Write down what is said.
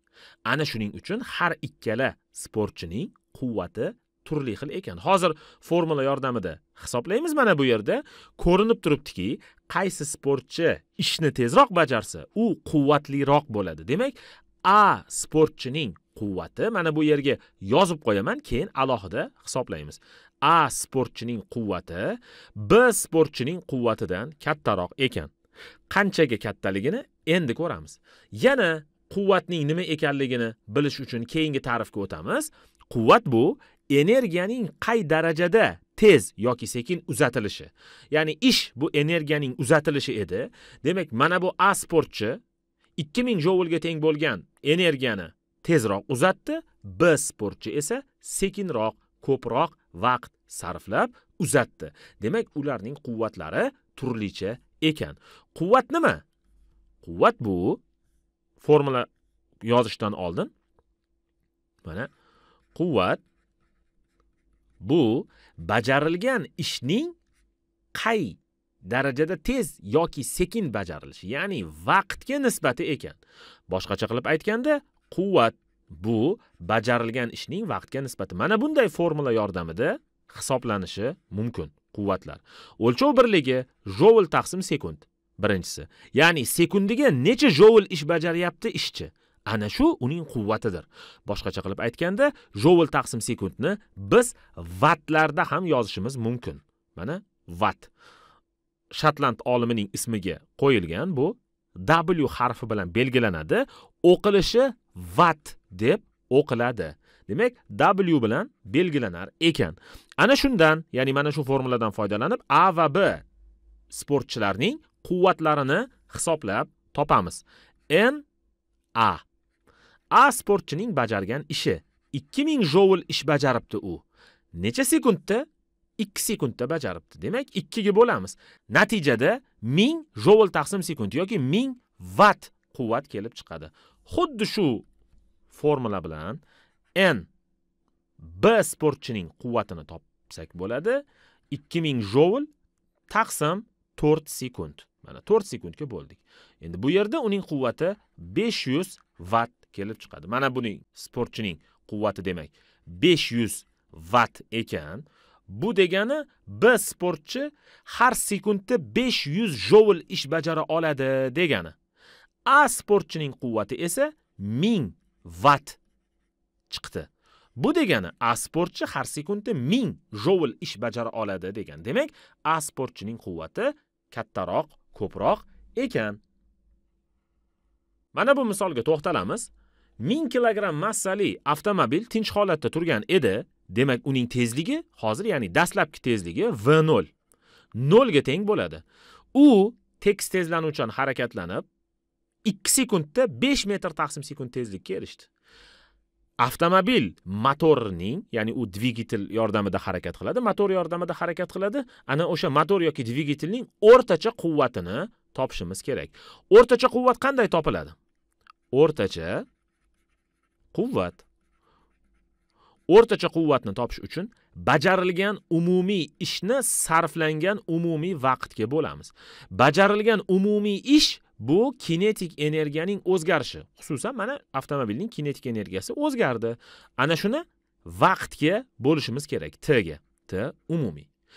Ana shuning uchun har ikkala sportchining quvvati turli xil ekan. Hozir formula yordamida hisoblaymiz mana bu yerda. Ko'rinib turibdiki qaysi sportchi ishni tezroq bajarsa u quvvatliroq bo'ladi. Demak a sportchining quvvati mana bu yerga yozib qo'yaman keyin alohida hisoblaymiz. A sportchining quvvati b sportchining quvvatidan kattaroq ekan. Qanchaga kattaligini endi ko'ramiz. Yana quvvatning nima ekanligini bilish uchun keyingi ta'rifga o'tamiz. Quvvat bu energiyaning qay darajada tez yoki sekin uzatilishi. Ya'ni ish bu energiyaning uzatilishi edi. Demak mana bu a sportchi 2000 joulga teng bo'lgan energiyani tezroq uzatdi. B sportchi esa sekinroq ko'proq vaqt sarflab uzatdi. Demak ularning quvvatlari turlicha ekan. Quvvat nima? Quvvat bu formula yozishdan oldin mana quvvat bu bajarilgan ishning qay darajada tez yoki sekin bajarilishi ya'ni vaqtga nisbati ekan. Boshqacha qilib aytganda quvvat bu bajarilgan ishning vaqtga nisbati. Mana bunday formula yordamida hisoblanishi mumkin quvvatlar. O'lchov birligi joul taqsim sekund. Birinchisi. Ya'ni sekundiga necha joul ish bajaryapti ishchi? Ana shu uning quvvatidir. Boshqacha qilib aytganda joul taqsim sekundni biz vatlarda ham yozishimiz mumkin. Mana vat shotland olimining ismiga qo'yilgan bu w harfi bilan belgilanadi. O'qilishi vat deb o'qiladi. Demak w bilan belgilanar ekan. Ana shundan ya'ni mana shu formuladan foydalanib a va b sportchilarning quvvatlarini hisoblab topamiz. N a. A sportchining bajargan ishi. 2000 joul ish bajaribdi u. Necha sekundda? 2 sekundda bajaribdi. Demak 2 ga bo'lamiz. Natijada 1000 joul taqsim sekund yoki 1000 vatt quvvat kelib chiqadi. Xuddi shu formula bilan n b sportchining quvvatini topsak bo'ladi. Ikki ming joul taqsim 4 sekund. Mana 4 sekundga bo'ldik. Endi bu yerda uning quvvati besh yuz vatt kelib chiqadi. Mana buning sportchining quvvati demak besh yuz vatt ekan. Bu degani bir sportchi har sekundda besh yuz joul ish bajara oladi degani. A sportchining quvvati esa 1000 vatt chiqdi. Bu degani a sportchi har sekundda 1000 joul ish bajara oladi degan. Demak a sportchining quvvati kattaroq ko'proq ekan. Mana bu misolga to'xtalamiz. 1000 kilogramm massali avtomobil tinch holatda turgan edi. Demak uning tezligi hozir ya'ni dastlabki tezligi v0 0 ga teng bo'ladi. U tekis tezlanuvchan harakatlanib 2 sekundda 5 metr taqsim sekund tezlikka erishdi. Avtomobil motorining ya'ni u dvigatel yordamida harakat qiladi motor yordamida harakat qiladi. Ana o'sha motor yoki dvigatelning o'rtacha quvvatini topishimiz kerak. O'rtacha quvvat qanday topiladi? O'rtacha quvvat. O'rtacha quvvatni topish uchun bajarilgan umumiy ishni sarflangan umumiy vaqtga bo'lamiz. Bajarilgan umumiy ish bu kinetik energiyaning o'zgarishi. Xususan mana avtomobilning kinetik energiyasi o'zgardi. Ana shuni vaqtga bo'lishimiz kerak. T ga. T umumiy.